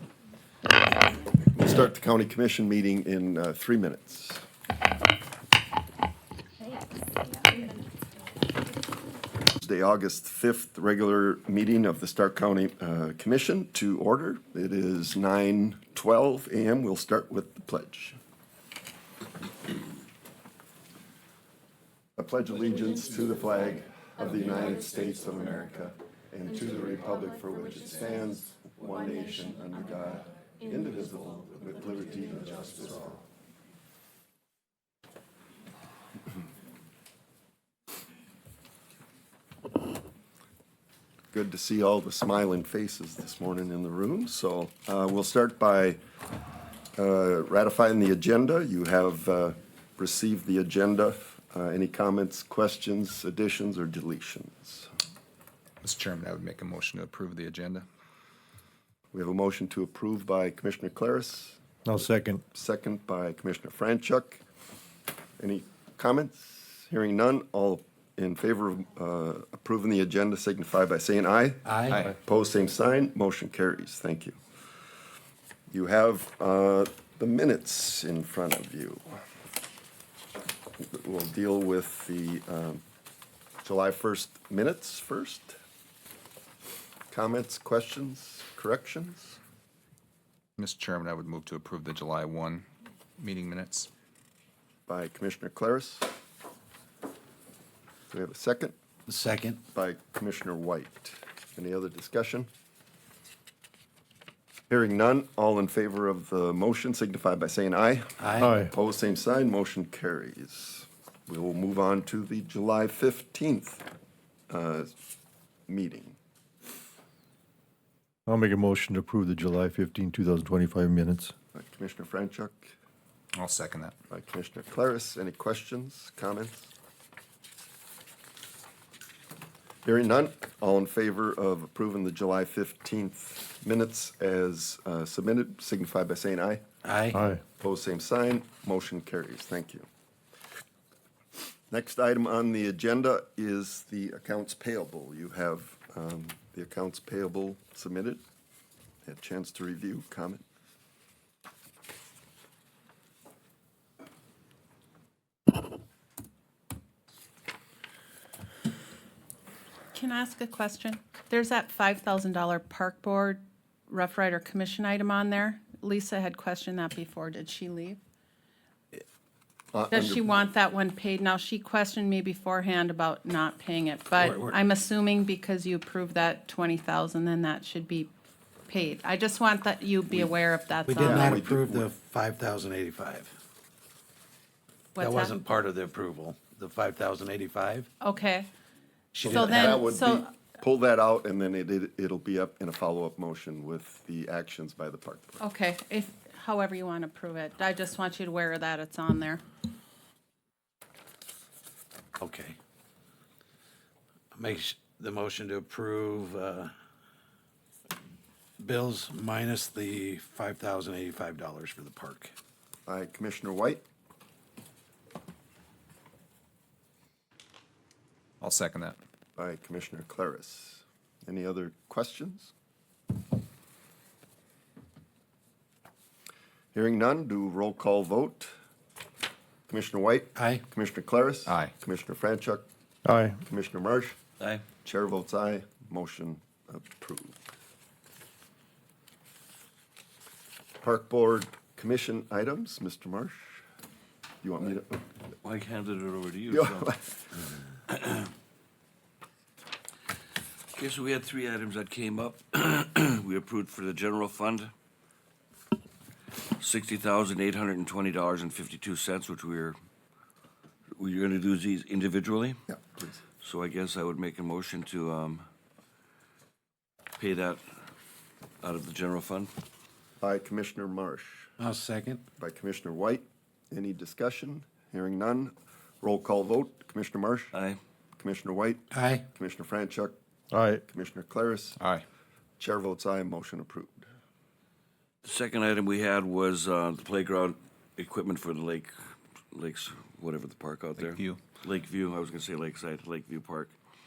uh, we'll start the county commission meeting in uh, three minutes. Tuesday, August 5th, regular meeting of the Stark County uh, Commission to order. It is 9:12 a.m. We'll start with the pledge. I pledge allegiance to the flag of the United States of America and to the republic for which it stands, one nation, under God, indivisible, with liberty and justice for all. Good to see all the smiling faces this morning in the room. So uh, we'll start by uh, ratifying the agenda. You have uh, received the agenda. Uh, Any comments, questions, additions, or deletions? Mr. Chairman, I would make a motion to approve the agenda. We have a motion to approve by Commissioner Claris, I'll second. second by Commissioner Franchuk. Any comments? Hearing none, all in favor of uh, approving the agenda signify by saying aye. Aye. Opposed, same sign. Motion carries. Thank you. You have uh, the minutes in front of you. We'll deal with the um, July 1st minutes first. Comments, questions, corrections? Mr. Chairman, I would move to approve the July 1 meeting minutes. by Commissioner Claris. Do we have a second? Second. By Commissioner White. Any other discussion? Hearing none, all in favor of the motion signify by saying aye. Aye. Opposed, same sign, motion carries. We will move on to the July 15th uh, meeting. I'll make a motion to approve the July 15, 2025 minutes. By Uh, Commissioner Franchuk, I'll second that. by Commissioner Claris, any questions, comments? Hearing none, all in favor of approving the July 15th minutes as uh, submitted, signify by saying aye. Aye. Opposed, same sign. Motion carries. Thank you. Next item on the agenda is the accounts payable. You have um, the accounts payable submitted. Had a chance to review, comment? Can I ask a question? There's that $5,000 Park Board Rough Rider Commission item on there. Lisa had questioned that before. Did she leave? Uh, Does she under- want that one paid? Now, she questioned me beforehand about not paying it, but I'm assuming because you approved that 20,000, then that should be paid. I just want that you be aware uh, if that's We on. did not we did- approve the five thousand eighty-five. what's That wasn't part of the approval, the five thousand eighty-five. Okay. So That then, would so, be- Pull that out, and then it- it, it'll be up in a follow-up motion with the actions by the park board. okay, if, however you want to prove it. I just want you to aware of that. It's on there. Okay. Make sh- the motion to approve, uh, bills minus the five thousand eighty-five dollars for the park. By Commissioner White, I'll second that. by Commissioner Claris. Any other questions? Hearing none, do roll call vote. Commissioner White? Aye. Commissioner Claris? Aye. Commissioner Franchuk? Aye. Commissioner Marsh? Aye. Chair votes aye, motion approved. Park Board Commission items, Mr. Marsh? You want me to? I handed it over to you. so. Okay, so we had three items that came up. We approved for the general fund, sixty thousand eight hundred and twenty dollars and fifty-two cents, which we're, we're gonna do these individually. Yeah, please. So I guess I would make a motion to, um, pay that out of the general fund. By Commissioner Marsh. I'll second. by Commissioner White. Any discussion? Hearing none. Roll call vote. Commissioner Marsh? Aye. Commissioner White? Aye. Commissioner Franchuk? Aye. Commissioner Claris? Aye. Chair votes aye, motion approved. The Second item we had was, uh, the playground equipment for the lake, lakes, whatever the park out there. Lakeview. Lakeview, I was gonna say Lakeside, Lakeview Park.